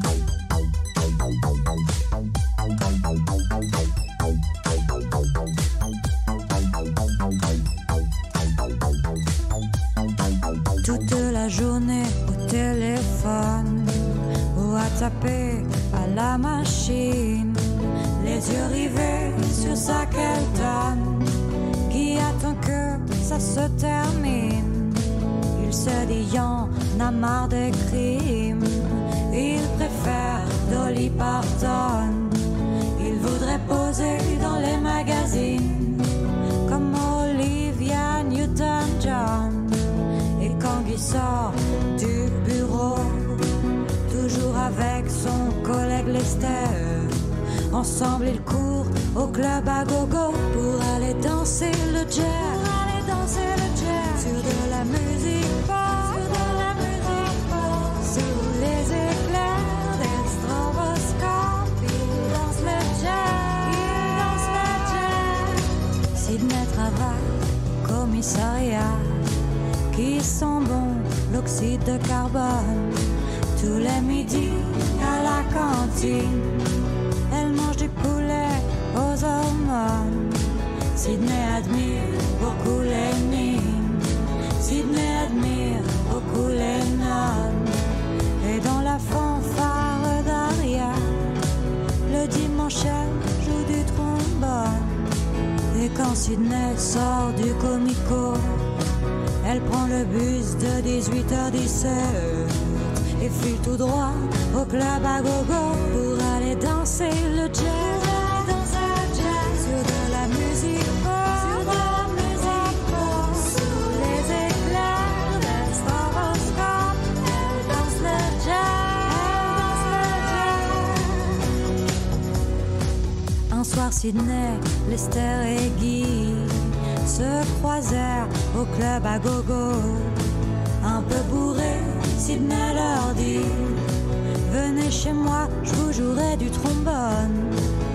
Toute la journée au téléphone ou à taper à la machine, les yeux rivés sur sa donne qui attend que ça se termine. Il se dit y'en a marre des crimes, il préfère Dolly Parton. Il voudrait poser dans les magazines comme Olivia Newton-John. Et quand il sort du bureau, toujours avec son collègue Lester, ensemble ils courent au club à gogo pour aller danser le jazz. Pour aller danser le jazz. Sur de la musique pop. Sur de la musique pop. Sous les éclairs des stroboscopes, ils dansent le jazz. Ils dansent le jazz. Sydney travaille au commissariat qui sont bons, l'oxyde de carbone. Tous les midis à la cantine, elle mange du poulet aux hormones. Sydney admire beaucoup les nîmes. Sydney admire beaucoup les nonnes. Et dans la fanfare d'Aria, le dimanche elle joue du trombone. Et quand Sydney sort du comico, elle prend le bus de 18h17 et file tout droit au club à gogo pour aller danser le jazz. Sur de la musique pop. Sous les éclairs d'un stroboscope, elle danse le jazz. Un soir, Sydney, Lester et Guy se croisèrent au club à gogo. Un peu bourré, Sydney leur dit Venez chez moi, je vous jouerai du trombone.